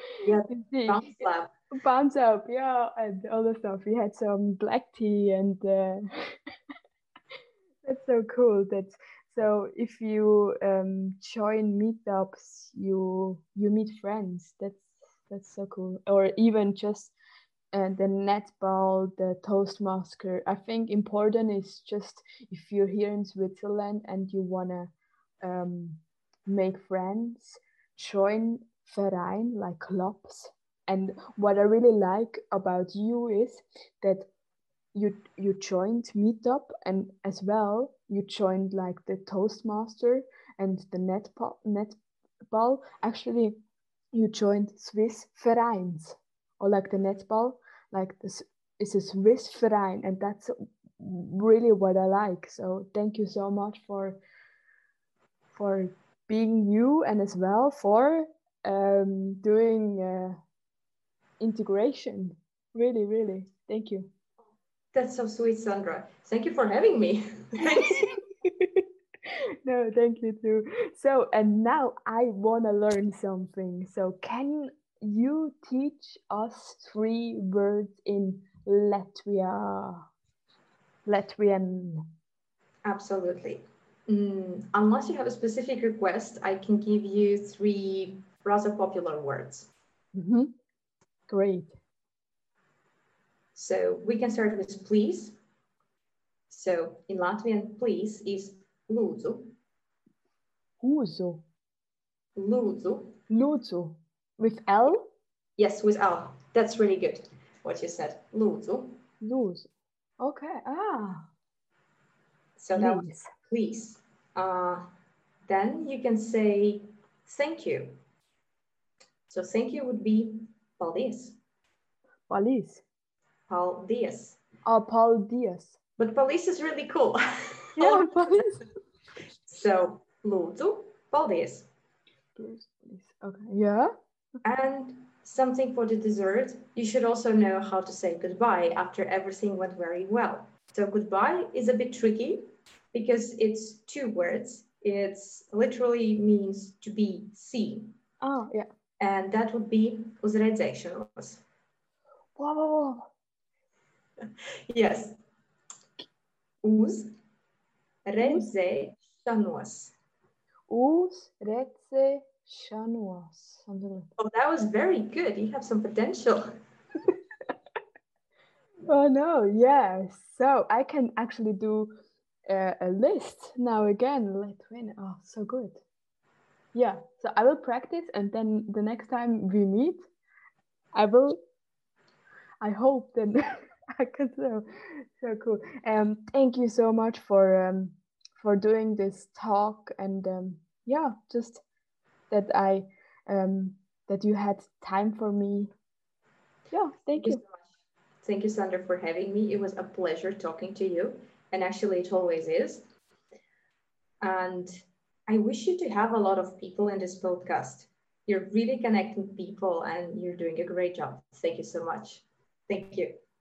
yeah bounce up bounce up yeah and all the stuff. We had some black tea and uh, that's so cool That so if you um, join meetups you you meet friends. That's that's so cool. Or even just and the netball, the Toastmaster. I think important is just if you're here in Switzerland and you wanna um, make friends, join Verein like clubs. And what I really like about you is that you you joined Meetup and as well you joined like the Toastmaster and the netball netball. Actually, you joined Swiss Vereins or like the netball, like this is a Swiss Verein, and that's really what I like. So thank you so much for for being you and as well for um, doing uh, integration. Really, really, thank you. That's so sweet, Sandra. Thank you for having me. no, thank you too. So, and now I want to learn something. So, can you teach us three words in Latvia. Latvian. Absolutely. Mm, unless you have a specific request, I can give you three rather popular words. Mm-hmm. Great. So we can start with please. So in Latvian, please is lūdzu. Lūdzu. Lūdzu. Lūdzu. With L? Yes, with L. That's really good. What you said. Lūdzu. Lūdzu. Okay. Ah. So that was please. Uh, then you can say thank you. So thank you would be paldies. Paldies. Paldies. Oh, paldies. But paldies is really cool. Yeah, paldies. so lūdzu, paldies. Okay. Yeah. And something for the dessert, you should also know how to say goodbye after everything went very well. So goodbye is a bit tricky because it's two words. It's literally means to be seen. Oh, yeah. And that would be uz redzēšanos. Wow. yes. Uz redzēšanos. Uz redzēšanos. Something like that. Oh, that was very good. You have some potential. oh no, yeah. So I can actually do a, a list now again. Lithuania. Oh, so good. Yeah. So I will practice, and then the next time we meet, I will. I hope then I can so so cool. Um, thank you so much for um for doing this talk and um yeah just that I um, that you had time for me. Yeah, thank, thank you. you so thank you, Sandra, for having me. It was a pleasure talking to you, and actually, it always is. And I wish you to have a lot of people in this podcast. You're really connecting people, and you're doing a great job. Thank you so much. Thank you.